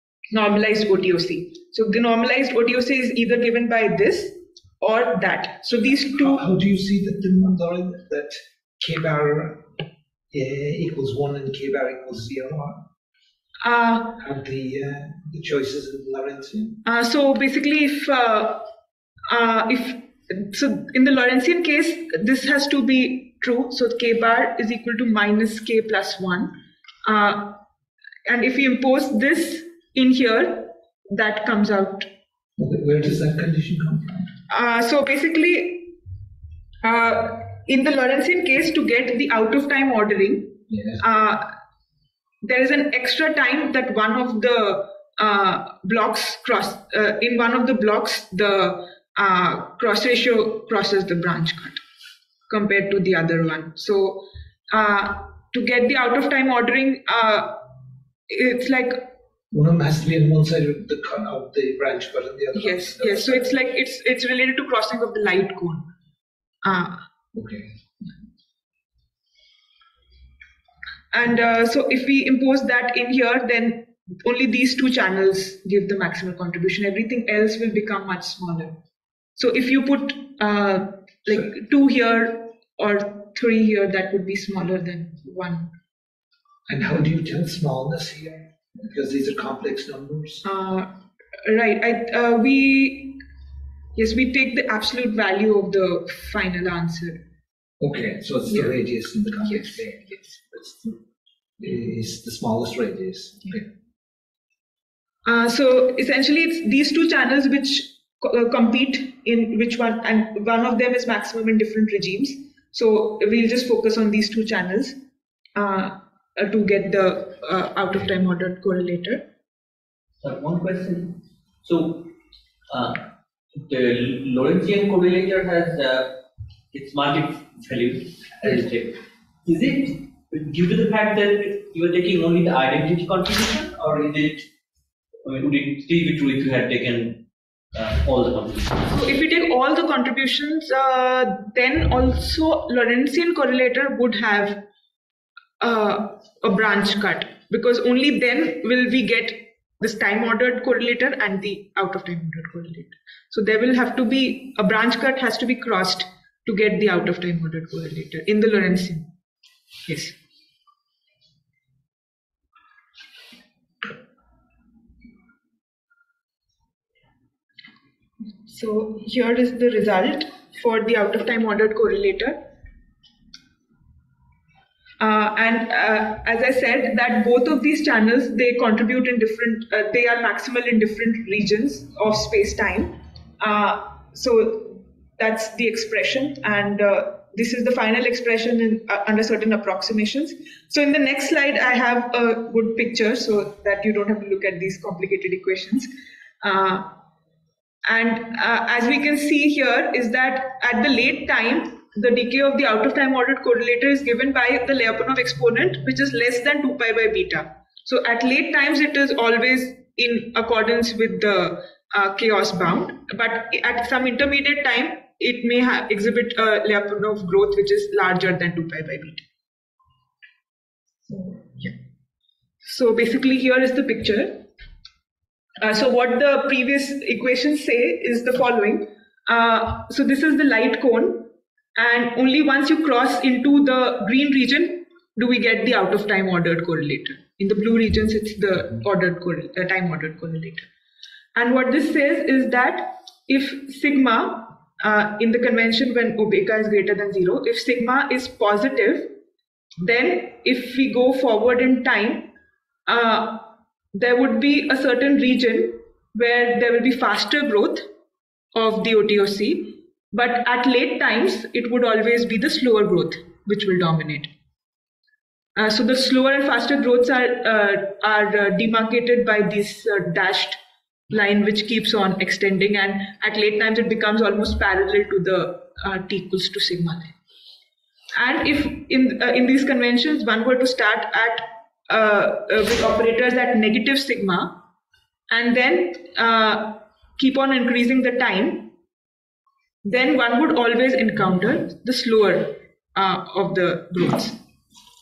normalized OTOC. So the normalized OTOC is either given by this or that. So these two, how do you see that the that k bar uh, equals one and k bar equals zero are, uh, are the uh, the choices in Lorentzian? Uh, so basically, if uh, uh, if so in the Lorentzian case, this has to be true. So k bar is equal to minus k plus one, uh, and if we impose this in here, that comes out. Where where does that condition come from? Uh, so basically, uh, in the Lorentzian case, to get the out of time ordering, Yeah. There is an extra time that one of the uh, blocks cross uh, in one of the blocks the uh, cross ratio crosses the branch cut compared to the other one so uh, to get the out of time ordering uh, it's like One of them has to be on one side of the cut of the branch, cut on the other. yes yes so it's like it's it's related to crossing of the light cone uh, Okay. And uh, so if we impose that in here, then only these two channels give the maximal contribution. Everything else will become much smaller. So if you put uh, like two here or three here, that would be smaller than one. And how do you tell smallness here? Because these are complex numbers. Uh, right. I, uh, we Yes, we take the absolute value of the final answer. Okay, so it's the Yeah. radius in the complex Yes. plane. yes. It's the, is the smallest radius. Yeah. Okay. Uh, so essentially, it's these two channels which co- uh, compete in which one, and one of them is maximum in different regimes. So we'll just focus on these two channels uh, uh, to get the uh, out of time ordered correlator. So one question. So, uh, the Lorentzian correlator has uh, its multi-value relative. Is it due to the fact that you are taking only the identity contribution, or is it? I mean, would it still be true if you had taken uh, all the contributions? So if you take all the contributions, uh, then also Lorentzian correlator would have uh, a branch cut because only then will we get this time ordered correlator and the out of time ordered correlator. So there will have to be a branch cut has to be crossed to get the out of time ordered correlator in the Lorentzian. Yes. So here is the result for the out of time ordered correlator. Uh, and uh, as I said, that both of these channels they contribute in different, uh, they are maximal in different regions of space time. Uh, so that's the expression, and uh, this is the final expression in, uh, under certain approximations. So in the next slide, I have a good picture so that you don't have to look at these complicated equations. Uh, and uh, as we can see here is that at the late time, the decay of the out of time ordered correlator is given by the Lyapunov exponent, which is less than 2 pi by beta. So at late times, it is always in accordance with the uh, chaos bound. But at some intermediate time, it may exhibit a Lyapunov growth which is larger than 2 pi by beta. So, yeah. So basically, here is the picture. Uh, so what the previous equations say is the following. Uh, so this is the light cone, and only once you cross into the green region do we get the out of time ordered correlator. In the blue regions, it's the ordered uh, time ordered correlator. And what this says is that if sigma uh, in the convention when omega is greater than zero, if sigma is positive, then if we go forward in time, uh, there would be a certain region where there will be faster growth of the OTOC, but at late times it would always be the slower growth which will dominate. Uh, so the slower and faster growths are uh, are uh, demarcated by this uh, dashed line which keeps on extending, and at late times it becomes almost parallel to the uh, t equals to sigma line. And if in uh, in these conventions one were to start at uh, uh, with operators at negative sigma, and then uh, keep on increasing the time, then one would always encounter the slower uh, of the growths.